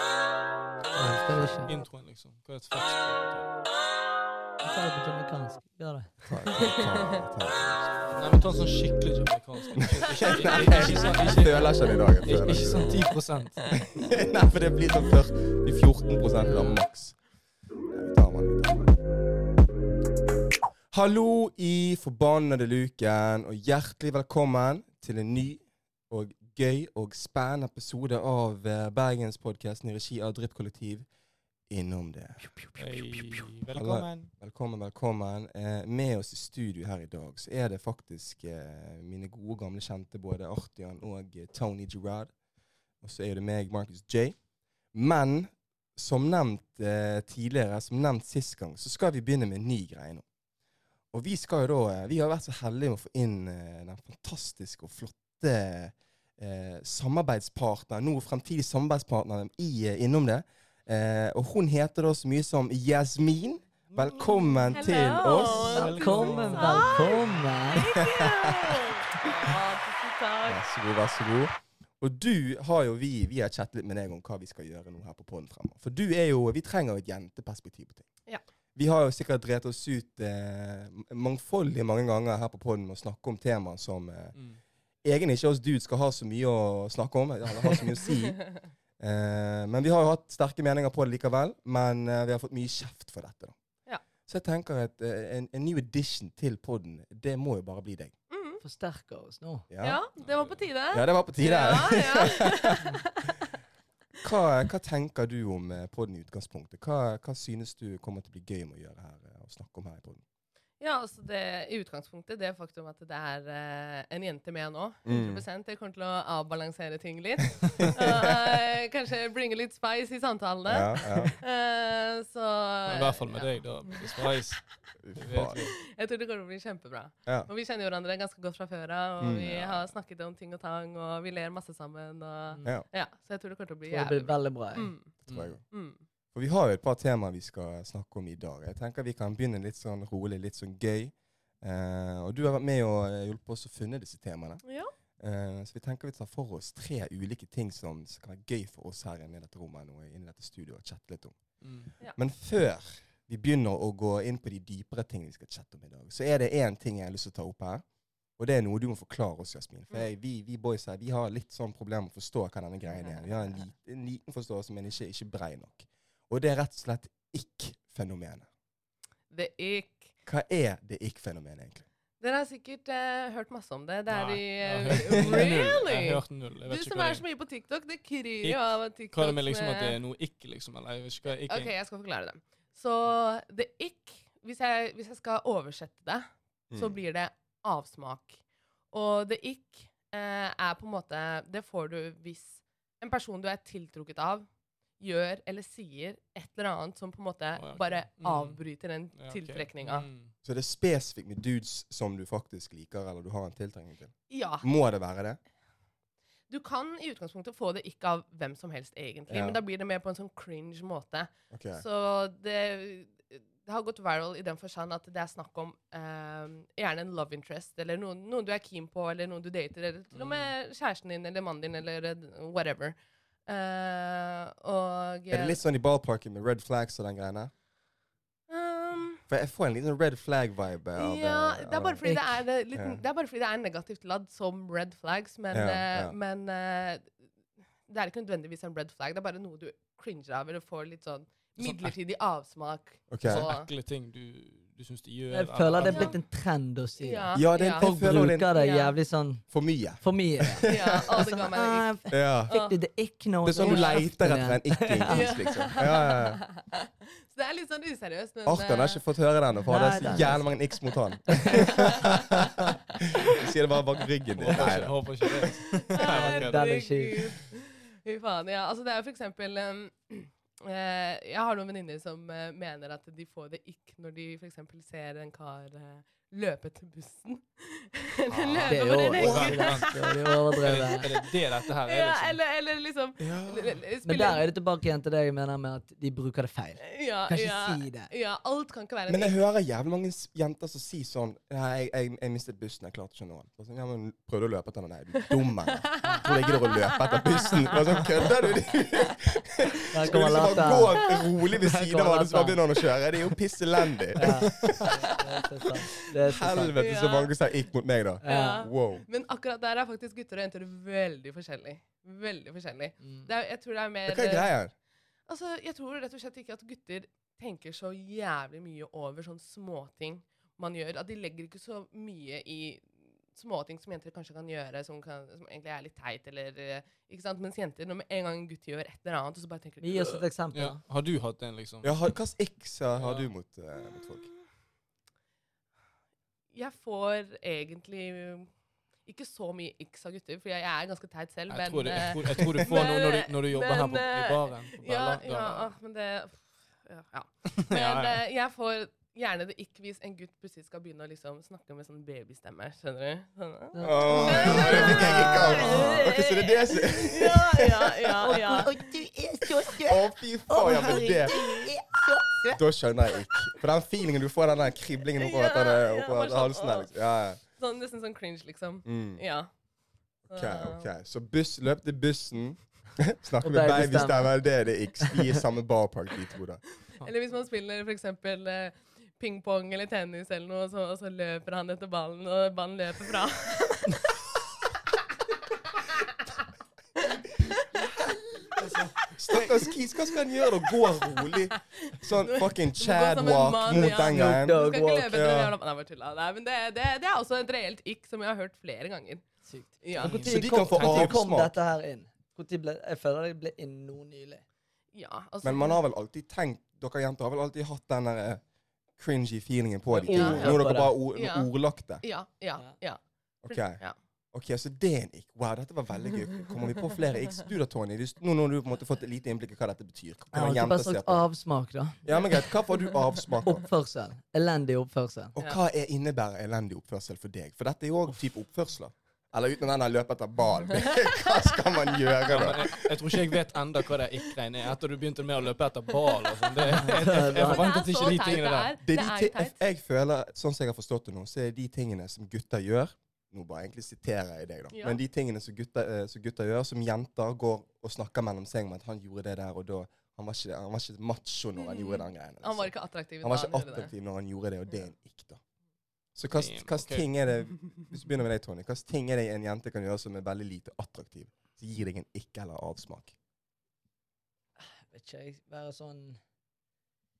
Jeg husker det ikke. Introen, liksom. Hva er et fett språk? Ta det på jamaicansk. Gjør det. Ta- ta- ta- ta- Nei, men ta en sånn skikkelig jamaicansk. Ikke, ikke, ikke, ikke, sånn- Jeg ikke, føler ikke den i dag. Jeg ikke, føler ikke sånn 10 prosent. Nei, for det blir sånn før de 14 da, maks. Ja, vi tar den, vi tar den. Hallo i forbannede luken, og hjertelig velkommen til en ny og gøy og spennende episode av eh, Bergenspodkasten i regi av Dryppkollektiv. Innom det. Velkommen. Velkommen, velkommen. Eh, med oss i studio her i dag så er det faktisk eh, mine gode, gamle kjente, både Artian og eh, Tony Gerrard. Og så er det meg, Marcus J. Men som nevnt eh, tidligere, som nevnt sist gang, så skal vi begynne med en ny greie nå. Og vi skal jo da eh, Vi har vært så heldige med å få inn eh, den fantastiske og flotte eh, samarbeidspartneren, nå fremtidig samarbeidspartneren i eh, Innom det. Eh, og hun heter da så mye som Jasmin. Velkommen Hello. til oss. Velkommen, sånn. Takk. velkommen. Thank you. Å, tusen takk. Vær så god, vær så god. Og du har jo vi, vi har chattet litt med deg om hva vi skal gjøre nå her på podden fremover. For du er jo, vi trenger jo et jenteperspektiv på ting. Ja. Vi har jo sikkert drevet oss ut eh, mangfoldig mange ganger her på podden og snakke om temaer som eh, Mm. egentlig ikke oss dudes skal ha så mye å snakke om, eller ha så mye å si. Eh, men vi har jo hatt sterke meninger på det likevel, men eh, vi har fått mye kjeft for dette. da. Ja. Så jeg tenker at eh, en, en new edition til podden, det må jo bare bli deg. Mm. Forsterker oss nå. Ja, det var på tide. Ja, det var på tide. Ja, hva, hva tenker du om eh, podden i utgangspunktet? Hva, hva synes du kommer til å bli gøy med å gjøre her, eh, å snakke om her i podden? Ja, altså det, I utgangspunktet, det faktum at det er eh, en jente med nå, Mm. 100 det kommer til å avbalansere ting litt. Og, eh, kanskje bringe litt spice i samtalene. Ja, ja. Eh, så Men I hvert fall med ja. deg, da. blir det Spice. Det vet vi. Jeg tror det kommer til å bli kjempebra. Ja. Og vi kjenner hverandre ganske godt fra før av, og Mm. vi Ja. har snakket om ting og tang, og vi ler masse sammen. Og, Ja. ja, så jeg tror det kommer til å bli Det blir jævlig bra. veldig bra. jeg. Mm. Tror jeg. Mm. For vi har jo et par temaer vi skal snakke om i dag. Jeg tenker vi kan begynne litt sånn rolig, litt sånn gøy. Eh, og du har vært med og eh, hjulpet oss å funne disse temaene. Ja. Eh, så vi tenker vi tar for oss tre ulike ting som som kan være gøy for oss her inne i dette rommet nå, inne i dette studioet, og chatte litt om. Mm. Men før vi begynner å gå inn på de dypere tingene vi skal chatte om i dag, så er det én ting jeg har lyst til å ta opp her. Og det er noe du må forklare oss, Jasmin. For jeg, vi, vi boys her, vi har litt sånn problem med å forstå hva denne greien er. Vi har en, lit, en liten forståelse, men ikke, ikke brei nok. Og det er rett og slett ikk-fenomenet. The Ick. Hva er det ikk-fenomenet, egentlig? Dere har sikkert eh, hørt masse om det. Det er Nei, i jeg har hørt eh, null. Jeg har Really? hørt null. Jeg Du vet ikke som hva er det så mye på TikTok, det kryr Ick. jo av TikTok. Hva er det med liksom at det er noe ikke, liksom? Eller jeg vet ikke hva ikke Ok, jeg skal forklare det. Så the ick, hvis jeg, hvis jeg skal oversette det, så Mm. blir det avsmak. Og the ick eh, er på en måte Det får du hvis en person du er tiltrukket av, gjør eller sier et eller annet som på en måte Å, ja, ok. bare Mm. avbryter den Ja, ok. tiltrekninga. Mm. Så det er spesifikt med dudes som du faktisk liker, eller du har en tiltrengning til. Ja. Må det være det? Du kan i utgangspunktet få det ikke av hvem som helst, egentlig, Ja. men da blir det mer på en sånn cringe måte. Ok. Så det, det har gått viral i den forstand at det er snakk om eh, gjerne en love interest, eller noen, noen du er keen på, eller noen du dater, eller til og Mm. med kjæresten din eller mannen din, eller eh, whatever. Eh, og Er det litt sånn i ballparken med red flags og den greien der? ehm, For jeg får en liten red flag-vibe av Ja, det er bare fordi det er, Ikke- det, er litt, Ja. det er bare fordi det er negativt ladd som red flags, men, Ja, eh, ja. men eh, det er ikke nødvendigvis en red flag. Det er bare noe du cringer av, eller får litt sånn Sånn midlertidig avsmak. Ok. Så Ja. ekle ting du, du syns de gjør. Jeg føler det er Ja. blitt en trend å si. det. Ja, det er ja, en- Folk Jeg føler det- bruker det Ja. jævlig sånn For mye. for mye. ja, å, det ga meg det Ah, ikke. f- Ja. Fikk du det ikke nå? Det er sånn du leiter etter en Ja. ikke-increase, liksom. Ja, ja, ja. Så det er litt sånn useriøst, men Arthur han har ikke eh, fått høre den, for det er Nei, så det er- jævlig mange x mot han. Du sier det bare bak ryggen din. Håper Nei, ikke, da. håper ikke det. herregud. Den er sjuk. Fy faen, ja. Altså, det er jo for eksempel um, eh, Jeg har noen venninner som eh, mener at de får det ikke når de for eksempel ser en kar eh, løpe til bussen. Eller Det er Nå må jo dere- overraskende. Det er jo Er det er overdrevet. det det dette her er, Ja, liksom? eller, eller liksom Ja. Men der er det tilbake igjen til det jeg mener med at de bruker det feil. ja, Kan ikke ja, si det. Ja, alt kan ikke være en Men jeg dikt. hører jævlig mange s- jenter som sier sånn Nei, jeg, jeg, jeg mistet bussen, jeg klarte ikke å nå den. Og Sånn, ja, men prøvde å løpe etter den. Nei, er du dum, eller? Tror du jeg gidder å løpe etter bussen? Og Sånn, kødder du? Der Skal du kommer liksom bare latteren. gå rolig ved Der siden av kommer alle som bare latteren. begynner å kjøre? Det er jo piss elendig. Ja. Det er så sant. Det er så sant. Helvete, så Ja. mange som gikk mot meg, da. Ja. Ja. Wow. Men akkurat der er faktisk gutter og jenter veldig forskjellig. Veldig forskjellig. Mm. Det er, jeg tror det er Hva mer eh, er greia? Altså, jeg tror rett og slett ikke at gutter tenker så jævlig mye over sånne småting man gjør. At de legger ikke så mye i småting som jenter kanskje kan gjøre, som, kan, som egentlig er litt teit, eller eh, Ikke sant? Mens jenter, når med en gang en gutt gjør et eller annet, og så bare tenker de "Øh." Gi oss et eksempel. Ja. Har du hatt en, liksom? Ja, har- Hvilke x har du mot, eh, mot folk? Jeg får egentlig eh, ikke så mye x av gutter, for jeg, jeg er ganske teit selv, Jeg men tror, det, jeg, eh, tror, jeg tror du får noe når du, når du jobber her Men, på, i eh, baren. på Ja, Berlanda. ja, ah, men det Ja. ja. Men Ja, ja. eh, jeg får gjerne det ikke hvis en gutt plutselig skal begynne å liksom snakke med sånn babystemme. Skjønner du? Sånn, eh. Åh, det fikk jeg ikke av. Ok, så det er det som Ja, ja, ja. ja. Å, fy faen, ja, men det Da skjønner jeg ikke. For den feelingen du får, den der kriblingen oppå Ja, etter det- ja, oppå bare etter sånn, halsen der. åh. Liksom. Ja, ja. Sånn, nesten sånn cringe, liksom. Mm. Ja. Ok, ok. Så buss, løp til bussen. Snakke Og med babystemme. babystemme. Det er det ikke. Vi er i samme barpark, de to. da. Eller hvis man spiller for eksempel eh, pingpong eller tennis eller noe, og så, og så løper han etter ballen, og ballen løper fra. Stakkars Kis, hva skal han gjøre? da? Gå rolig. Sånn fucking Du må gå som en Chad-walk mann, mot ja. den No gangen. dog. Du skal ikke walk, løpe etter ja. ja. Nei, bare tulla. Nei, men det, det, det er også et reelt ikk som jeg har hørt flere ganger. Sykt. Ja. Men hvor Så tid de kom- kan få hvor tid kom avsmak. dette her inn? Hvor tid ble, jeg føler det ble inn nå nylig. Ja, altså, Men man har vel alltid tenkt, dere jenter har vel alltid hatt den der eh, cringy feelingen på dem. Ja, Nå er ja. dere bare ord, Ja. ordlagte. Ja, ja, ja. Ok, ja. ok, så det er en ikk. Wow, dette var veldig gøy. Kommer vi på flere ikk? Du da, Tony? Hvis, nå når du på en måte fått et lite innblikk i hva dette betyr. hva Jeg har ikke jenter bare sånn, ser snakket på. avsmak, da. Ja, men greit. Hva får du avsmak av? Oppførsel. Elendig oppførsel. Og hva er innebærer elendig oppførsel for deg? For dette er jo òg type oppførsler. Eller uten den der løpet etter ballen. hva skal man gjøre Men da? jeg, jeg tror ikke jeg vet enda hva det ikke-greien er, etter du begynte med å løpet etter ball og sånn. Det- Jeg, jeg, jeg Men det forventet er så ikke de teit tingene der. Det Det er de er jo ti- jeg, teit. jeg føler, sånn som jeg har forstått det nå, så er de tingene som gutter gjør Nå bare egentlig siterer jeg deg, da. Ja. Men de tingene som gutter, eh, som gutter gjør, som jenter går og snakker mellom seg om at han gjorde det der og da Han var ikke, han var ikke macho når han gjorde den greien. Mm. Han var ikke attraktiv. han var da ikke gjorde det. attraktiv når han gjorde det, og det er en ikk, da. Så hva Damn, slags ok. ting er det Hvis vi begynner med deg, Tony. Hva slags ting er det en jente kan gjøre som er veldig lite attraktiv? Som gir deg en ikk eller avsmak? Vet ikke, jeg være sånn